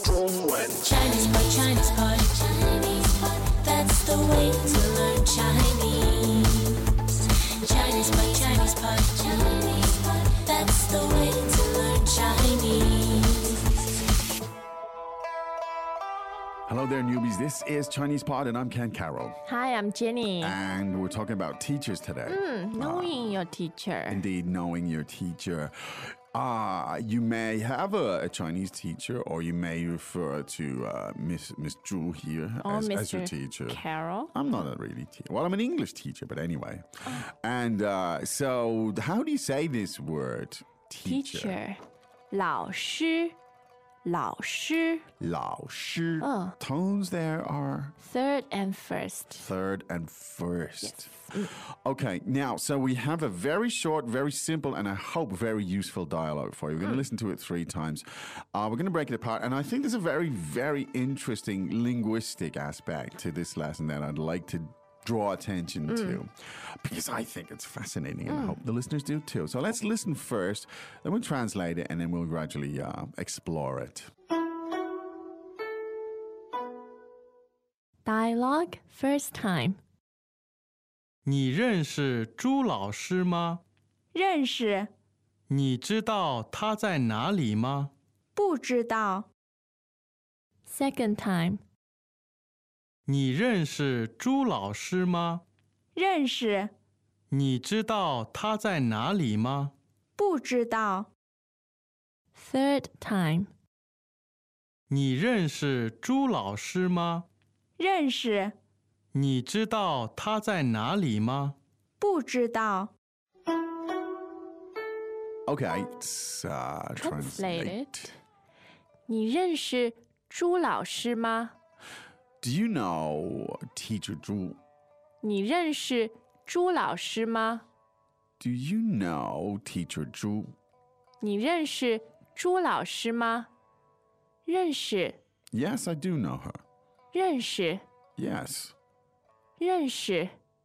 a way to learn Chinese. Chinese pot, Chinese pot, Chinese pot. That's the way to learn Chinese. Hello there, newbies. This is Chinese Pod, and I'm Ken Carroll. Hi, I'm Jenny. And we're talking about teachers today. Knowing your teacher. Indeed, knowing your teacher. Ah, you may have a, a Chinese teacher, or you may refer to uh, Miss Miss Zhu here Or as, Mr. as your teacher. Oh, Carol. I'm not a really teacher. Well, I'm an English teacher, but anyway. And uh, so, how do you say this word? Teacher. 老师，老师。 Lao shi. Oh. Tones there are Third and first. third and first. Okay, now, so we have a very short, very simple, and I hope very useful dialogue for you. We're going to listen to it three times. Uh, we're going to break it apart, and I think there's a very, very interesting linguistic aspect to this lesson that I'd like to draw attention to because I think it's fascinating, and I hope the listeners do too. So let's listen first, then we'll translate it, and then we'll gradually uh, explore it. Dialogue first time. 你认识朱老师吗？认识，你知道他在哪里吗？不知道， Second time. 你认识朱老师吗？认识，你知道他在哪里吗？不知道， Third time. 你认识朱老师吗？认识，你知道他在哪里吗？不知道， Okay, it's, uh, Translate translate. it. 你认识朱老师吗？ Do you know Teacher Zhu? 你认识朱老师吗？ Do you know Teacher Zhu? 你认识朱老师吗？认识， Yes, I do know her. 认识。 Yes. 认识。